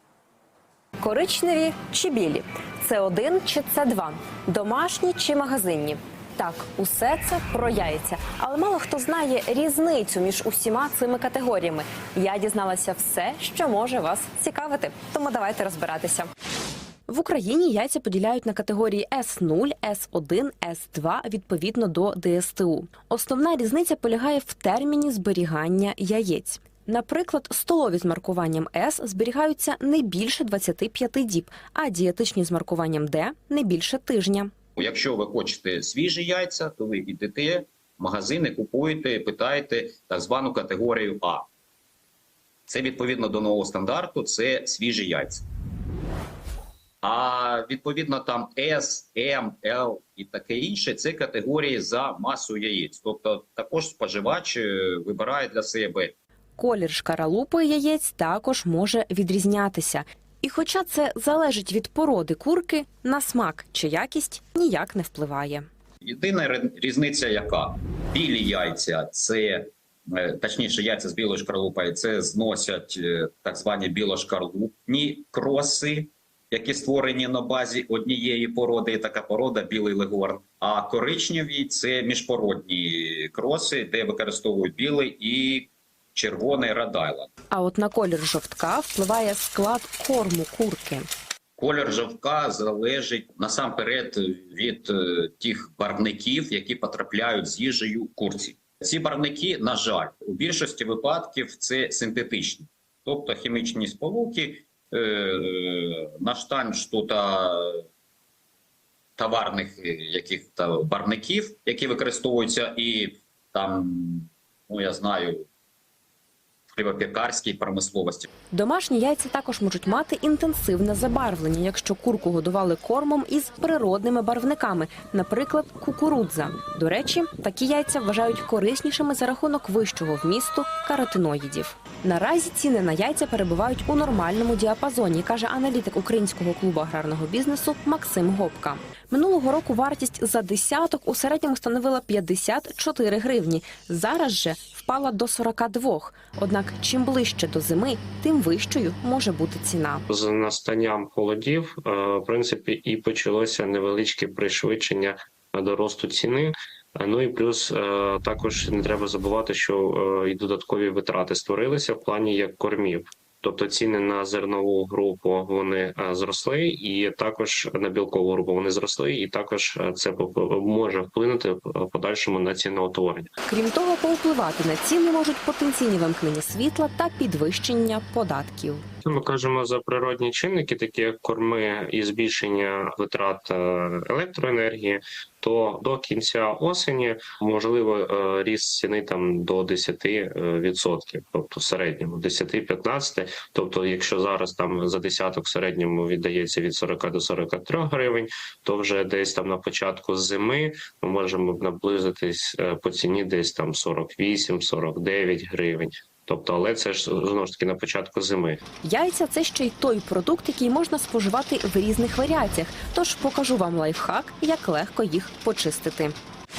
Коричневі чи білі? Це один чи це два? Домашні чи магазинні? Так, усе це про яйця, але мало хто знає різницю між усіма цими категоріями. Я дізналася все, що може вас цікавити. Тому давайте розбиратися. В Україні яйця поділяють на категорії С0, С1, С2 відповідно до ДСТУ. Основна різниця полягає в терміні зберігання яєць. Наприклад, столові з маркуванням С зберігаються не більше 25 діб, а дієтичні з маркуванням Д не більше тижня. Якщо ви хочете свіжі яйця, то ви йдете в магазини, купуєте, питаєте так звану категорію А. Це відповідно до нового стандарту, це свіжі яйця. А відповідно там S, M, L і таке інше це категорії за масою яєць. Тобто також споживач е, вибирає для себе Колір шкаралупи яєць також може відрізнятися. І хоча це залежить від породи курки, на смак чи якість ніяк не впливає. Єдина різниця, яка білі яйця, це е, точніше, яйця з білою шкарлупою, це зносять е, так звані білошкарлупні кроси, які створені на базі однієї породи. Така порода білий легорн. А коричневі це міжпородні кроси, де використовують білий і червоний радайланд. А от на колір жовтка впливає склад корму курки. Колір жовтка залежить насамперед від е, тих барвників, які потрапляють з їжею курці. Ці барвники, на жаль, у більшості випадків це синтетичні, тобто хімічні сполуки, е, на штанж тут товарних е, яких то барвників, які використовуються і там, ну я знаю, в хлібопекарській промисловості. Домашні яйця також можуть мати інтенсивне забарвлення, якщо курку годували кормом із природними барвниками, наприклад, кукурудза. До речі, такі яйця вважають кориснішими за рахунок вищого вмісту каротиноїдів. Наразі ціни на яйця перебувають у нормальному діапазоні, каже аналітик українського клубу аграрного бізнесу Максим Гопка. Минулого року вартість за десяток у середньому становила 54 гривні. Зараз же впала до 42. Однак, чим ближче до зими, тим вищою може бути ціна. з настанням холодів, е, в принципі, і почалося невеличке пришвидшення до росту ціни. Ну і плюс е, також не треба забувати, що е, і додаткові витрати створилися в плані як кормів. Тобто ціни на зернову групу вони е, зросли, і також на білкову групу вони зросли, і також е, це може вплинути в подальшому на ціноутворення. Крім того, повпливати на ціни можуть потенційні вимкнення світла та підвищення податків. Ми кажемо за природні чинники, такі як корми і збільшення витрат е, електроенергії. То до кінця осені можливо е, ріст ціни там до 10%, відсотків, тобто в середньому 10-15. Тобто, якщо зараз там за десяток в середньому віддається від 40 до 43 гривень, то вже десь там на початку зими ми можемо наблизитись е, по ціні десь там 48-49 гривень. Тобто, але це ж знову ж таки на початку зими. Яйця це ще й той продукт, який можна споживати в різних варіаціях. Тож покажу вам лайфхак, як легко їх почистити.